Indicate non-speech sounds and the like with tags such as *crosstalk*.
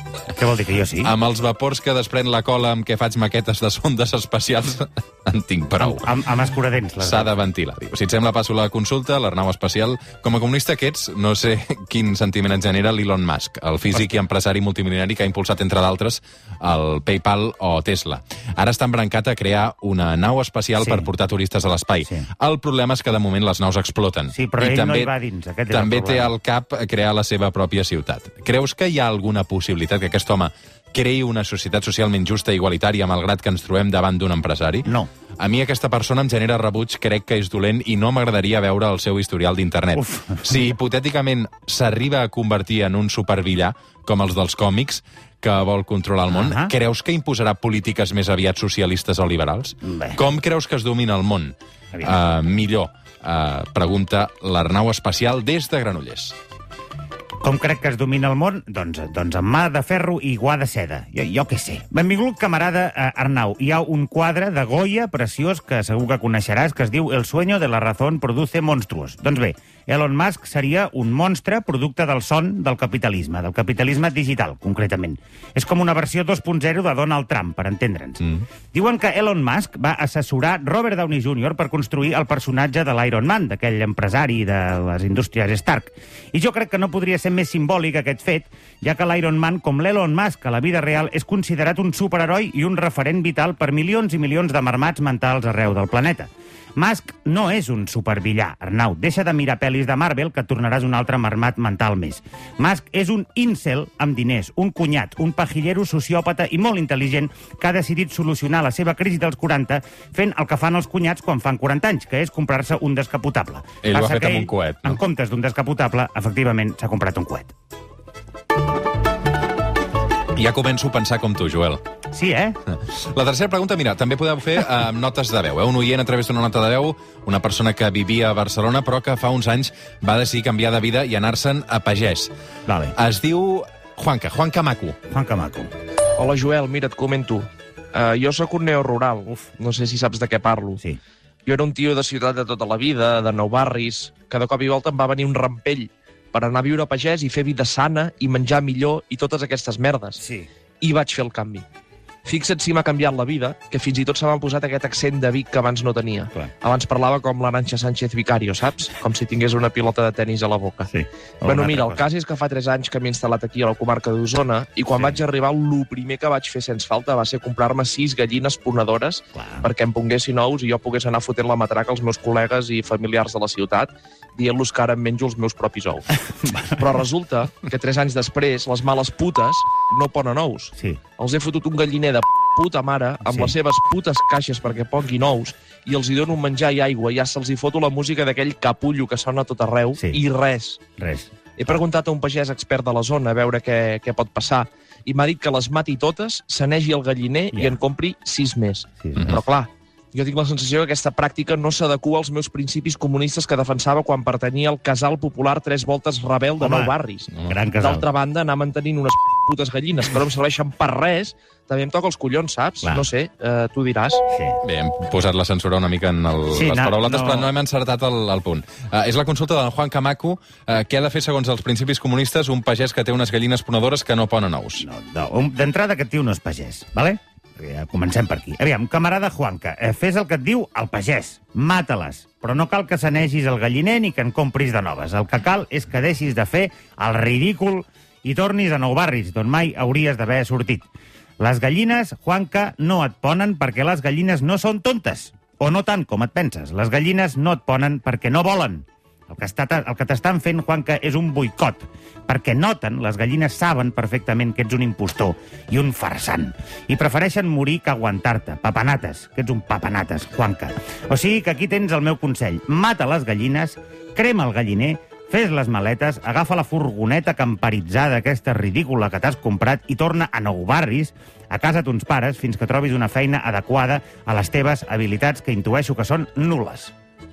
Què vol dir, que jo sí? Amb els vapors que desprèn la cola amb què faig maquetes de sondes espacials, *laughs* en tinc prou. Amb, amb escuradents. Les... S'ha de ventilar, diu. Si et sembla, passo la consulta, l'Arnau Espacial. Com a comunista que ets, no sé *laughs* quin sentiment et genera l'Elon Musk, el físic i empresari multimilionari que ha impulsat, entre d'altres, el PayPal o Tesla. Ara està embrancat a crear una nau espacial sí. Sí. per portar turistes a l'espai. Sí. Sí. El problema és que, de moment, les naus exploten. Sí, però I ell no també, hi va dins, aquest és el També té problema. al cap crear la seva pròpia ciutat. Creus que hi ha alguna possibilitat que aquest home creï una societat socialment justa i igualitària malgrat que ens trobem davant d'un empresari? No. A mi aquesta persona em genera rebuig, crec que és dolent i no m'agradaria veure el seu historial d'internet. Uf. *laughs* Si hipotèticament s'arriba a convertir en un supervillà, com els dels còmics, que vol controlar el món, uh Ahà. -huh. creus que imposarà polítiques més aviat socialistes o liberals? Bé. Com creus que es domina el món? Uh, Aviam. millor, uh, pregunta l'Arnau Espacial des de Granollers. Com crec que es domina el món? Doncs, doncs amb mà de ferro i guà de seda. Jo, jo què sé. Benvingut, camarada eh, Arnau. Hi ha un quadre de Goya preciós que segur que coneixeràs que es diu El sueño de la razón produce monstruos. Doncs bé, Elon Musk seria un monstre producte del son del capitalisme, del capitalisme digital, concretament. És com una versió 2.0 de Donald Trump, per entendre'ns. Mm. Diuen que Elon Musk va assessorar Robert Downey Jr. per construir el personatge de l'Iron Man, d'aquell empresari de les indústries Stark. I jo crec que no podria ser més simbòlic aquest fet, ja que l'Iron Man, com l'Elon Musk a la vida real, és considerat un superheroi i un referent vital per milions i milions de marmats mentals arreu del planeta. Musk no és un supervillà, Arnau. Deixa de mirar pel·lis de Marvel, que tornaràs un altre marmat mental més. Musk és un incel amb diners, un cunyat, un pajillero sociòpata i molt intel·ligent que ha decidit solucionar la seva crisi dels 40 fent el que fan els cunyats quan fan 40 anys, que és comprar-se un descapotable. Ell ho ha Passa fet que amb un ell, coet, no? En comptes d'un descapotable, efectivament, s'ha comprat un coet. Ja començo a pensar com tu, Joel. Sí, eh? La tercera pregunta, mira, també podeu fer eh, amb notes de veu. Eh? Un oient a través d'una nota de veu, una persona que vivia a Barcelona però que fa uns anys va decidir canviar de vida i anar-se'n a pagès. Vale. Es diu Juanca, Juanca Maco. Juan Camaco. Hola, Joel, mira, et comento. Uh, jo sóc un neorural, Uf. no sé si saps de què parlo. Sí. Jo era un tio de ciutat de tota la vida, de nou barris, que de cop i volta em va venir un rampell per anar a viure a pagès i fer vida sana i menjar millor i totes aquestes merdes. Sí. I vaig fer el canvi. Fixa't si m'ha canviat la vida, que fins i tot se m'ha posat aquest accent de Vic que abans no tenia. Clar. Abans parlava com l'Aranxa Sánchez Vicario, saps? Com si tingués una pilota de tennis a la boca. sí. Bueno, mira, el cas és que fa 3 anys que m'he instal·lat aquí a la comarca d'Osona i Sí. quan sí. vaig arribar, el primer que vaig fer sense falta va ser comprar-me 6 gallines ponedores Clar. perquè em ponguessin ous i jo pogués anar fotent la matraca als meus col·legues i familiars de la ciutat dient-los que ara em menjo els meus propis *laughs* ous. Però resulta que 3 anys després les males putes no ponen ous. Sí. Els he fotut un galliner de puta mare amb Sí. sí. les seves putes caixes perquè ponguin ous i els hi dono un menjar i aigua i ja se'ls hi foto la música d'aquell capullo que sona a tot arreu Sí. sí. i res. Res. He preguntat a un pagès expert de la zona a veure què, què pot passar i m'ha dit que les mati totes, se n'egi el galliner Ja. i en compri sis més. Sí. Mhm. Però clar, jo tinc la sensació que aquesta pràctica no s'adequa als meus principis comunistes que defensava quan pertanyia al casal popular tres voltes rebel de Home. nou barris. Gran casal. D'altra banda, anar mantenint unes *laughs* putes gallines que no em serveixen per res, també em toca els collons, saps? Clar. No sé, eh, tu diràs. Sí. Bé, hem posat la censura una mica en el, Sí, les no, paraules, no. però no hem encertat el, el punt. Uh, és la consulta del Juan Camaco. Uh, què ha de fer, segons els principis comunistes, un pagès que té unes gallines ponedores que no ponen ous? No, no. un- D'entrada, aquest tio no és pagès, vale? Eh, Ja comencem per aquí. Aviam, camarada Juanca, eh, fes el que et diu el pagès. Mata-les, però no cal que sanegis el galliner ni que en compris de noves. El que cal és que deixis de fer el ridícul i tornis a nou barris, d'on mai hauries d'haver sortit. Les gallines, Juanca, no et ponen perquè les gallines no són tontes. O no tant com et penses. Les gallines no et ponen perquè no volen. El que, està, el que t'estan fent, Juanca, és un boicot, perquè noten, les gallines saben perfectament que ets un impostor i un farsant, i prefereixen morir que aguantar-te. Papanates, que ets un papanates, Juanca. O sigui que aquí tens el meu consell. Mata les gallines, crema el galliner, fes les maletes, agafa la furgoneta camperitzada aquesta ridícula que t'has comprat i torna a Nou Barris, a casa d'uns pares, fins que trobis una feina adequada a les teves habilitats, que intueixo que són nules.